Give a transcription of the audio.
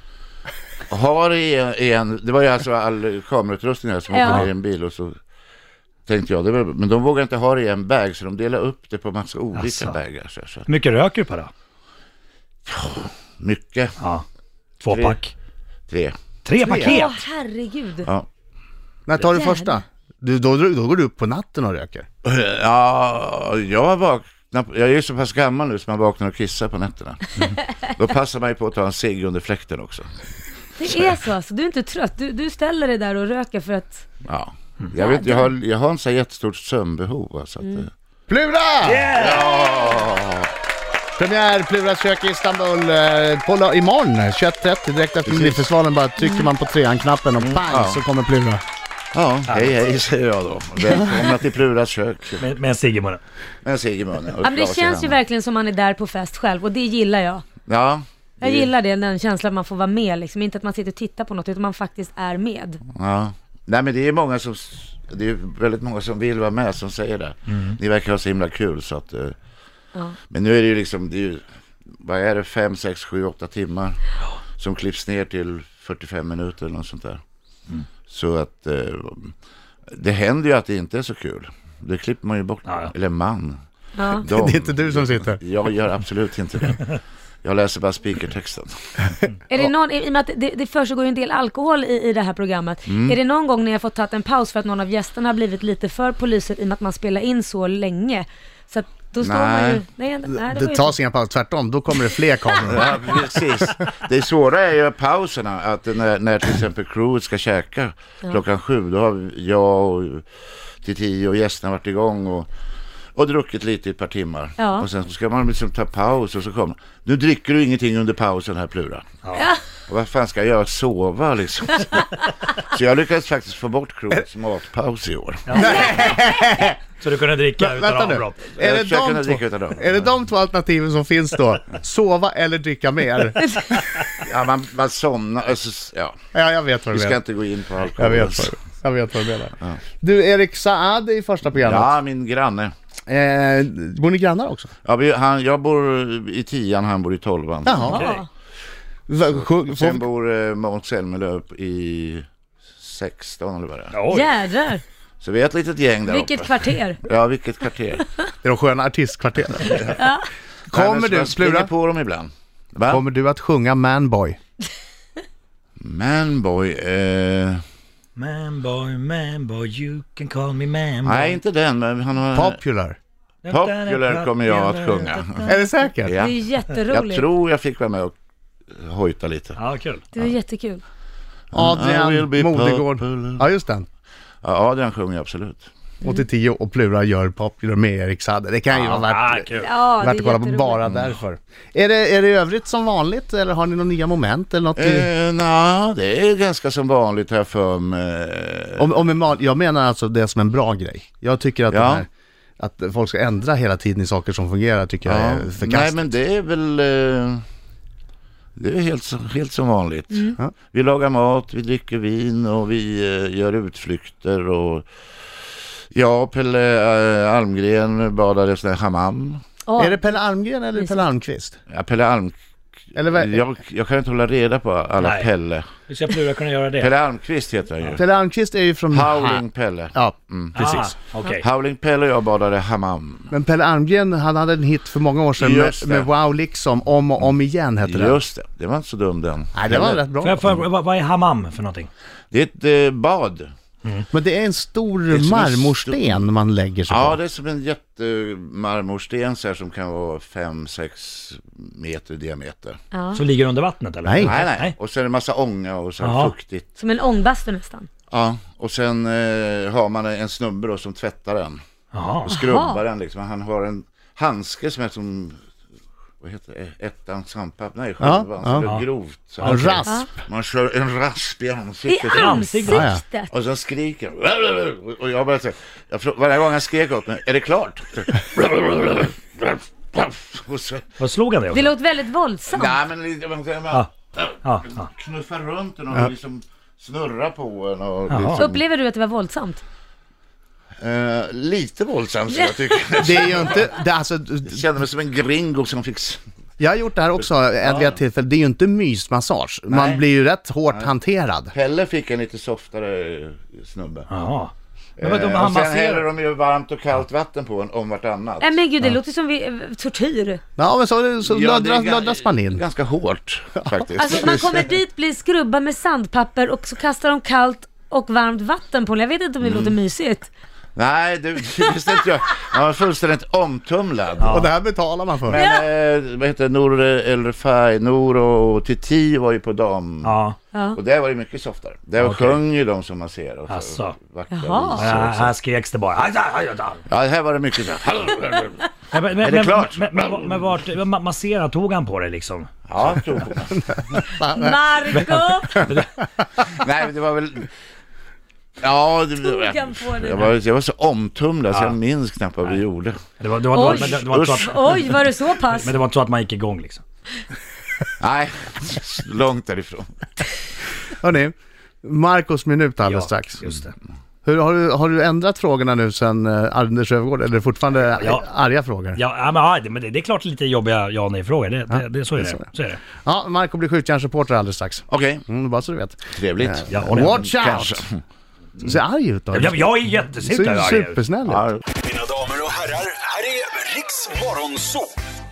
eh, ha det i en, i en... Det var ju alltså all kamerautrustning här som Ja. åkte ner i en bil och så tänkte jag, det var, men de vågar inte ha det i en bag så de delar upp det på massa olika Alltså. bagar. Så, så. Hur mycket röker du på då? Mycket, Ja, två Tre. pack. tre. Tre Åh paket! herregud. Ja. När tar du Jävlar. första? Du, då, då går du upp på natten och röker. Eh, Ja, jag vaknar... Jag är ju så pass gammal nu så man vaknar och kissar på nätterna. Då passar man ju på att ta en cigg under fläkten också. Det är så alltså, du är inte trött. Du, du ställer dig där och röker för att... Mm. Ja. Jag, vet, jag, har, jag har en så här jättestort sömnbehov. va, Så att, eh, Plura! Premiär Pluras kök i Istanbul eh, på lö- imorgon 21.30 direkt efter Melodifestivalen. Bara trycker man på trean-knappen och pang Mm. Ja. så kommer Plura. Ja, hej hej säger jag då. Välkomna till Pluras kök. Med, med en cigg i munnen. Med en cigg i munnen och Ja, men ett det glas i känns ju handen. verkligen som man är där på fest själv och det gillar jag. Ja, Jag gillar det, den känslan man får vara med liksom. Inte att man sitter och tittar på något utan man faktiskt är med. ja. Nej men det är många som, det är ju väldigt många som vill vara med som säger det. Mm. Ni verkar ha så himla kul så att, eh, Ja. men nu är det ju liksom, det är ju, vad är det, fem, sex, sju, åtta timmar som klipps ner till 45 minuter eller något sånt där. Mm. Så att eh, det händer ju att det inte är så kul. Det klipper man ju bort. Ja, ja. Eller man. Ja. De. Det är inte du som sitter. Jag gör absolut inte det. Jag läser bara speakertexten. Är det någon, i i och med att det, det försiggår ju en del alkohol i, i det här programmet, Mm. är det någon gång ni har fått ta en paus för att någon av gästerna har blivit lite för poliser i och med att man spelar in så länge? Så att då står man ju... Nej. Nej, nej, det var Det ju... tas inga pauser, tvärtom. Då kommer det fler kameror. Ja, precis. Det svåra är ju pauserna. Att när, när till exempel crewet ska käka klockan sju, då har jag och till tio och gästerna varit igång och, och druckit lite i ett par timmar. Ja. Och sen så ska man liksom ta paus och så kommer Nu dricker du ingenting under pausen här Plura. Och vad fan ska jag göra? Sova liksom. så jag lyckades faktiskt få bort crewets Eh. matpaus i år. Så du kunde dricka utan Vänta nu. avbrott. Är det, Jag försöker kunna dricka de utan två, dem. är det de två alternativen som finns då? Sova eller dricka mer? Ja, man, man somnar. Alltså, ja. Ja, jag vet vad Vi du ska menar. inte gå in på Jag alkohol. vet vad du, jag vet vad du menar. Du, Erik Saade i första programmet. Ja, min granne. Eh, bor ni grannar också? Ja, vi, han, jag bor i tian, han bor i tolvan. Jaha. Ja. Va- sjung- Sen får- bor eh, Måns Zelmerlöw i 16 eller vad det är. Oj. Jädrar, Så vi är ett litet gäng där vilket uppe. kvarter! Ja, vilket kvarter. Det är de sköna artistkvarteren. Nej, men Kommer så du, jag springer Plura? på dem ibland. Va? Kommer du att sjunga Manboy? Manboy, eh... Manboy, manboy, you can call me manboy. Nej, inte den, men han har... Popular. Popular kommer jag att sjunga. Är det säkert? Det är Ja. ju Jag jätteroligt. tror jag fick vara med och hojta lite. Ja, kul. Det var jättekul. I Adrian will be Modegård. popular. Ja, just den. Ja, Adrian sjunger absolut. 80-10 och Plura gör Popular med Erik Saade. Det kan ju vara Ja, värt, Ah, kul. Ja, det är värt att kolla på jätteroligt. bara därför. Är det, är det i övrigt som vanligt eller har ni några nya moment eller något? i- Eh, Nja, det är ganska som vanligt här för mig. Om, om en mal- jag menar alltså det som en bra grej. Jag tycker att, Ja. den här, att folk ska ändra hela tiden i saker som fungerar tycker jag är Nej, förkastligt. men det är väl... eh, Det är helt, som- helt som vanligt. Ja. Vi lagar mat, vi dricker vin och vi eh, gör utflykter och... Ja, Pelle eh, Almgren badade i sån här hammam. Ja. Är det Pelle Almgren eller Pelle Almqvist? Ja, Pelle Alm... Eller vad- Jag, jag kan inte hålla reda på alla Nej. Pelle. Hur ska Plura kunna göra det? Pelle Almqvist heter han ju. Pelle Almqvist är ju från... Howling Mm. Pelle. Ja, Precis. Ah, Okej. Howling Pelle och jag badade hammam. men Pelle Almgren han hade en hit för många år sedan med, Just det. med Wow liksom, om och om igen hette den. Just det, det var inte så dum den. Nej, det var rätt Får bra. jag fråga, vad, vad är hammam för någonting? Det är ett eh, bad. Men det är en stor är som en marmorsten man lägger sig Ja, på. det är som en jättemarmorsten så här som kan vara 5-6 meter i diameter. Ja. Som ligger under vattnet eller? Nej. Nej, nej. Nej. Och sen är det massa ånga och så här Jaha. fuktigt. Som en ångbastu nästan. Ja, och sen eh, har man en snubbe då som tvättar den. Jaha. Och skrubbar den liksom. Han har en handske som är som, vad heter det, ettans handpapper? Nej, själva. ja. Han ja. grovt. Så En här. rasp. Man kör en rasp i I ansiktet. ansiktet! Och så skriker han. Och jag började säga, jag, frå- varje gång han skrek åt mig, är det klart? Och så, Vad slog han dig Det också? låter väldigt våldsamt. nej men lite, man, man Ja. Ja, ja. knuffar runt den och liksom snurrar på en och liksom, Upplever du att det var våldsamt? eh, lite våldsamt så jag tycker. Det är ju inte, det, är alltså, Jag kände mig som en gringo som fick, s- jag har gjort det här också ett vid ett tillfälle, det är ju inte mysmassage. Man blir ju rätt hårt hanterad. Pelle fick en lite softare eh, snubbe. Jaha. Men vadå, Eh, han och sen häller masserar? de ju varmt och kallt vatten på en om vartannat. Nej men gud, det låter som vi, eh, tortyr. Ja men så, så Ja, det är löddras, ga- löddras man in. Ganska hårt faktiskt. Alltså man kommer dit, blir skrubbad med sandpapper och så kastar de kallt och varmt vatten på en. Jag vet inte om det låter mysigt. Nej, du, det visste inte jag. Han var fullständigt omtumlad. Och det här betalar man för. Men eh, vad heter Nour El Refai, Nour och Titi var ju på dam. Ja. Ja. Och där var det mycket softare. Där Okej. sjöng ju de som man ser. Och så, Asså. vackra Jaha. Ja, visor och så. här skreks det bara. Ja, här var det mycket så här. Men, men, Är det men- klart? Men, men, men, men vart, ma- massera, tog han på dig liksom? Ja, jag tror på det. Marco! Nej, men det var väl... Ja, det, Tog han på dig? jag, var, jag var så omtumlad så Ja. jag minns knappt vad vi gjorde. Det var, det var, Oj. men det, det var inte så att, Oj, var det så pass? men det var inte så att man gick igång liksom. Nej, långt därifrån. Hörni, Marcos minut alldeles Ja, strax. Mm. Just det. Hur, har, du, har du ändrat frågorna nu sen eh, Anders Öfvergård? Eller är det fortfarande Ja. arga frågor? Ja, ja, men, ja, det- men det, det är klart lite jobbiga ja och nej-frågor. Det, det, det, så är det. så är det. Så är det. Ja, Marco blir skjutjärnsreporter alldeles strax. Okej, Mm, bara så du vet. trevligt. Ja, och det- Watch Kanske. out! Du ser arg ut då. Ja, men jag är Du jättesur. ser jag är- supersnäll ut. Ja, Mina damer och herrar, här är Riks Morgonzoo!